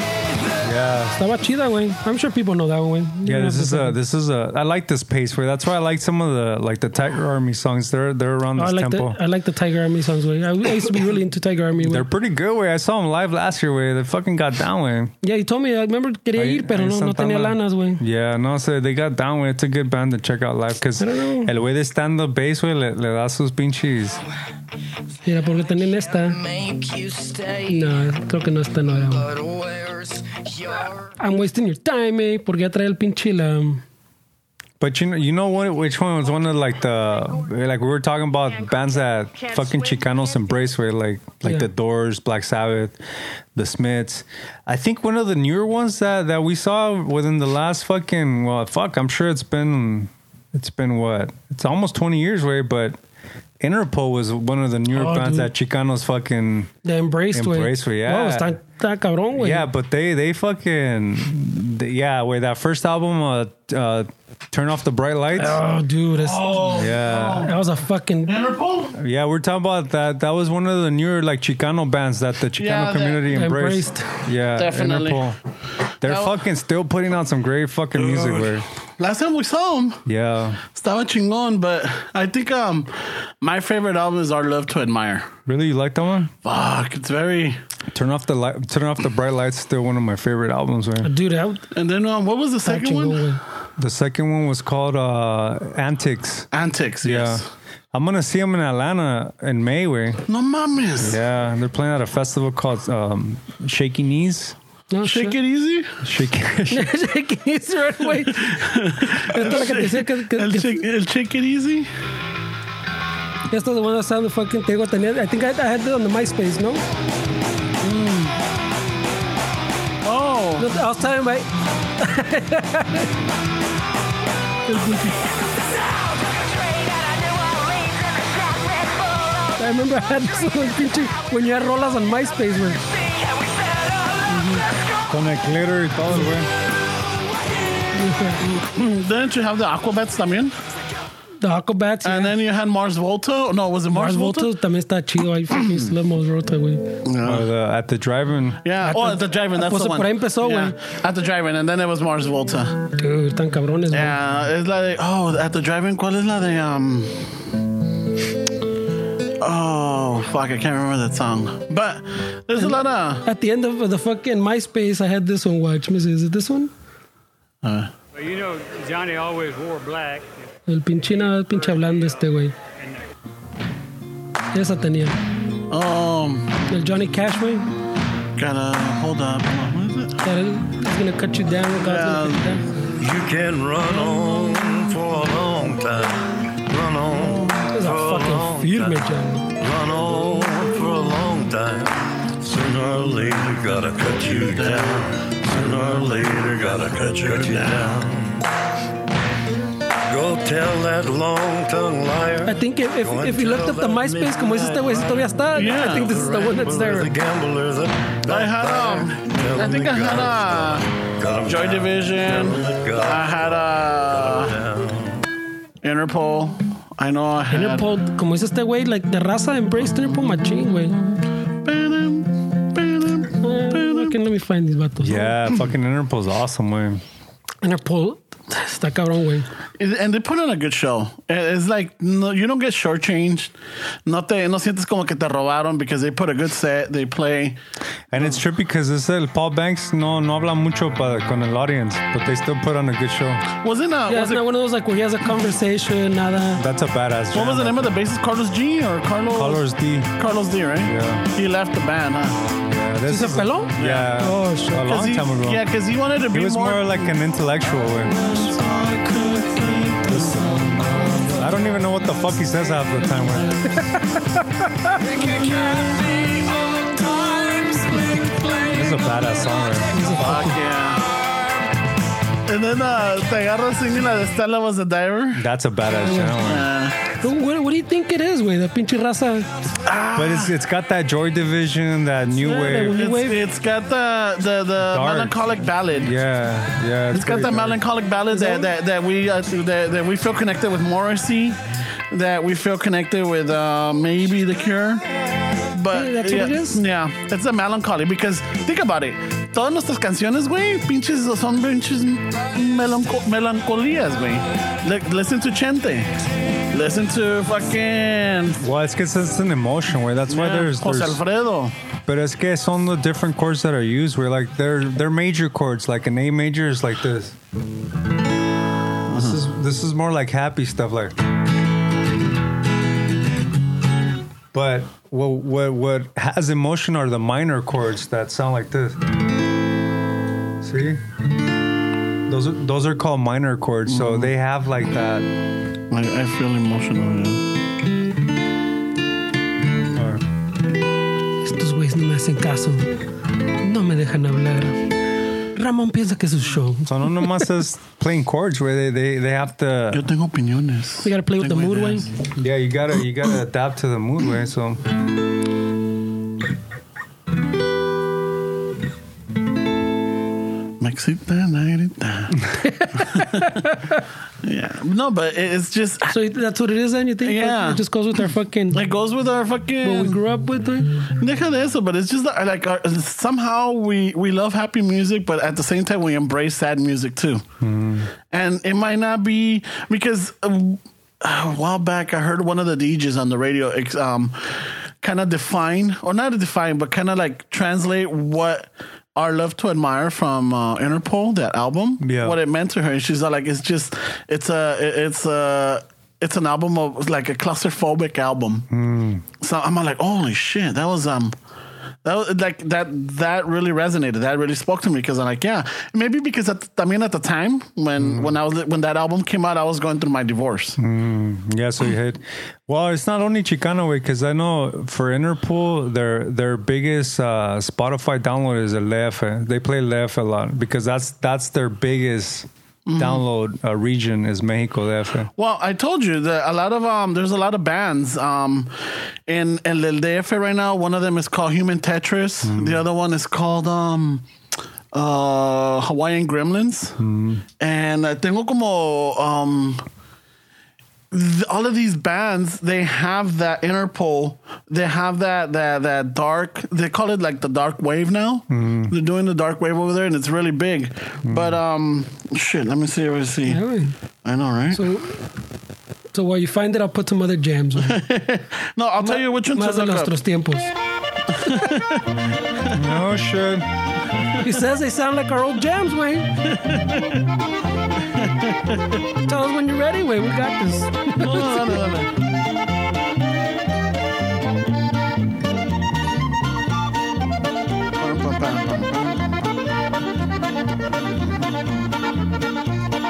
yeah. Estaba chida, güey. I'm sure people know that one, güey. Yeah, You this know, is uh, but- a this is a. I like this pace where that's why I like some of the like the Tiger Army songs. They're they're around I this like tempo. the I like the Tiger Army songs, güey. I, I used to be really into Tiger Army. güey. they're pretty good. Way I saw them live last year. Way they fucking got down. Way Yeah, you told me. I remember quería Ahí- ir, pero ahí no, no Santana. tenía lanas, güey. Yeah, no, so they got down. Way it's a good band to check out live because I don't know. el way they stand up bass. Way le, le da sus pinches. Mira, porque tenían esta. Make you stay, No, creo que no esta no era. güey. but where's your I'm wasting your time, eh, porque ya trae el pinche la. But you know, you know what? Which one was one of like the like we were talking about bands that fucking Chicanos embrace, where like like Yeah. the Doors, Black Sabbath, the Smiths. I think one of the newer ones that that we saw within the last fucking well, fuck, I'm sure it's been it's been what it's almost 20 years, way, but. Interpol was one of the newer Oh, bands dude. that Chicanos fucking The Embraced, güey. Embraced, güey, yeah. Wow, está, está cabrón, güey. yeah, but they they fucking they- yeah. Wait, that first album, uh, uh, turn off the bright lights. Oh, dude. That's, yeah, That was a fucking. Interpol? Yeah, we're talking about that. That was one of the newer like Chicano bands that the Chicano Yeah, that- community embraced. Embraced. Yeah, Definitely. Interpol. They're That- fucking still putting out some great fucking music. Where, Last time we saw him, yeah, estaba chingón, but I think um, my favorite album is Our Love to Admire. really, you like that one? Fuck, it's very. Turn off the light. Turn off the bright lights. Still one of my favorite albums. Where Dude, that, And then um, what was the that second chingón, one? güey. The second one was called uh, Antics. Antics, Yeah. yes. I'm going to see them in Atlanta in May, way. No mames. Yeah, they're playing at a festival called um, Shaky Knees. No, Shake shit. it easy. Shaky. Shake it easy, right away. Esta es la que te decía que- que- El que- shake, el shake it easy. Esta es the one that sounded fucking te digo, tenía- I think I, I had it on the MySpace, ¿no? Oh, No, I was telling my. I remember I had this little pinche when you had rolas on MySpace, güey. Con el glitter y todo, güey. didn't Hmm, you have the Aquabats también? The Aquabats. And then you had Mars Volta. No, was it Mars, Mars Volta? Volta también está chido. I fucking used to love Mars Volta, güey. Or Oh, the, at the drive-in. Yeah. At oh, the- at the driving. That's Pues the por one. ahí empezó, yeah. güey. At the driving, and then it was Mars Volta. Dude, están cabrones, güey. Yeah, it's like oh, at the driving. ¿Cuál es la de um? Oh fuck, I can't remember that song. But there's a lot of At the end of the fucking MySpace, I had this one. Watch, me see, is it this one? Uh. Well, you know, Johnny always wore black. El pinche, no, el pinche hablando este, güey. Esa tenía. um. El Johnny Cash, güey. Gotta hold up. What is it? that It's gonna cut you down. God's gonna cut you down. You can run on for a long time. Run on. It's Oh, a for a fucking long firme, time. John. Run on for a long time. Sooner or later, gotta cut you down. Sooner or later, gotta cut you down. Go tell that long tongue liar. I think if, if, if you looked up the MySpace, como dice este güey, si todavía está, Yeah. I think this is the one that's The there. gambler, the I had um. I think I had a a Joy Division. I had a Interpol. I know I had. Interpol, como dice este güey, like the raza embraced Interpol machine, güey. Eh, fucking let me find these vatos. Yeah, fucking Interpol's awesome, güey. Interpol, está cabrón, güey. It- And they put on a good show. It- It's like no, you don't get shortchanged. No te, no sientes como que te robaron because they put a good set. They play. And it's trippy because it's uh, Paul Banks no no habla mucho pa, con el audience, but they still put on a good show. Wasn't a Yeah, was it's it, not one of those like where he has a conversation, nada. That's a badass. what was the jam. name of the bassist? Carlos G or Carlos? Colors D. Carlos D, right? Yeah. He left the band, huh? Yeah, this ¿Sí se is- peló? Yeah, Oh, shit. a 'Cause long he, time ago. Yeah, because he wanted to he be was more. more, like an intellectual. Way. I don't even know what the fuck he says half the time. Way. This is a badass song. Way. Fuck yeah. And then uh, te agarras singing la de Stella was a diver. That's a badass jam. Way. What, what do you think it is, güey? The pinche raza. But it's it's got that Joy Division, that new Yeah, wave. the- It's, Wave. it's got the the, the Dark. melancholic ballad. Yeah, yeah. It's got pretty that good. melancholic ballad that, that, that we uh, that, that we feel connected with Morrissey, that we feel connected with uh, maybe The Cure. But Yeah, that's yeah, what it is? yeah, it's a melancholy because think about it. Todas nuestras canciones, güey, pinches son pinches melanco melancolías, güey. Like, listen to Chente. Listen to fucking Well, it's 'cause it's an emotion. Way. That's why there's, Jose there's Alfredo. But es que son the different chords that are used. We're like they're they're major chords. Like an A major is like this. This is this is more like happy stuff. Like, but what what what has emotion are the minor chords that sound like this. See, those are, those are called minor chords. So they have like that. I, I feel emotional. Yeah. or- Estos güeyes no me hacen caso. No me dejan hablar. Ramón piensa que es su show. so no nomás es playing chords where they they they have to. Yo tengo opiniones. We gotta play with the Tengo mood, güey. ideas. Yeah, you gotta you gotta adapt to the mood, way. So Mexita, Nagrita. yeah. No, but it- it's just, So it- that's what it is then, you think? Like, Yeah. It just goes with our fucking... it goes with our what we fucking. grew up with, güey. Deja de eso, but it's just that, like our, somehow we, we love happy music, but at the same time, we embrace sad music too. And it might not be because um, a while back, I heard one of the DJs on the radio ex- um, kind of define, or not define, but kind of like translate what Our Love to Admire from uh, Interpol, that album, Yeah. what it meant to her. And she's all like, it's just, it's a, it's a, it's an album of like a claustrophobic album. So I'm like, holy shit, that was um, that was like that that really resonated. That really spoke to me because I'm like, yeah, maybe because at, I mean at the time when when I was when that album came out, I was going through my divorce. Yeah, so you hit. Well, it's not only Chicano way because I know for Interpol, their their biggest uh, Spotify download is a Lef. eh? They play Lef a lot because that's that's their biggest Mm-hmm. download uh, region is Mexico Lef. eh? Well, I told you that a lot of um, there's a lot of bands um, in in El DF right now. One of them is called Human Tetris. Mm. The other one is called um, uh, Hawaiian Gremlins. Mm. And uh, tengo como um, th- all of these bands they have that Interpol, they have that that that dark. They call it like the dark wave now. Mm. They're doing the dark wave over there, and it's really big. But um, shit, let me see. Let me see. Yeah, wait. I know, right? So, so while you find it, I'll put some other jams. On. No, I'll tell you which one to Más de look up. nuestros tiempos. No shit. He says they sound like our old jams, Wayne. Tell us when you're ready, Wayne. We got this. No, no, no, no, no.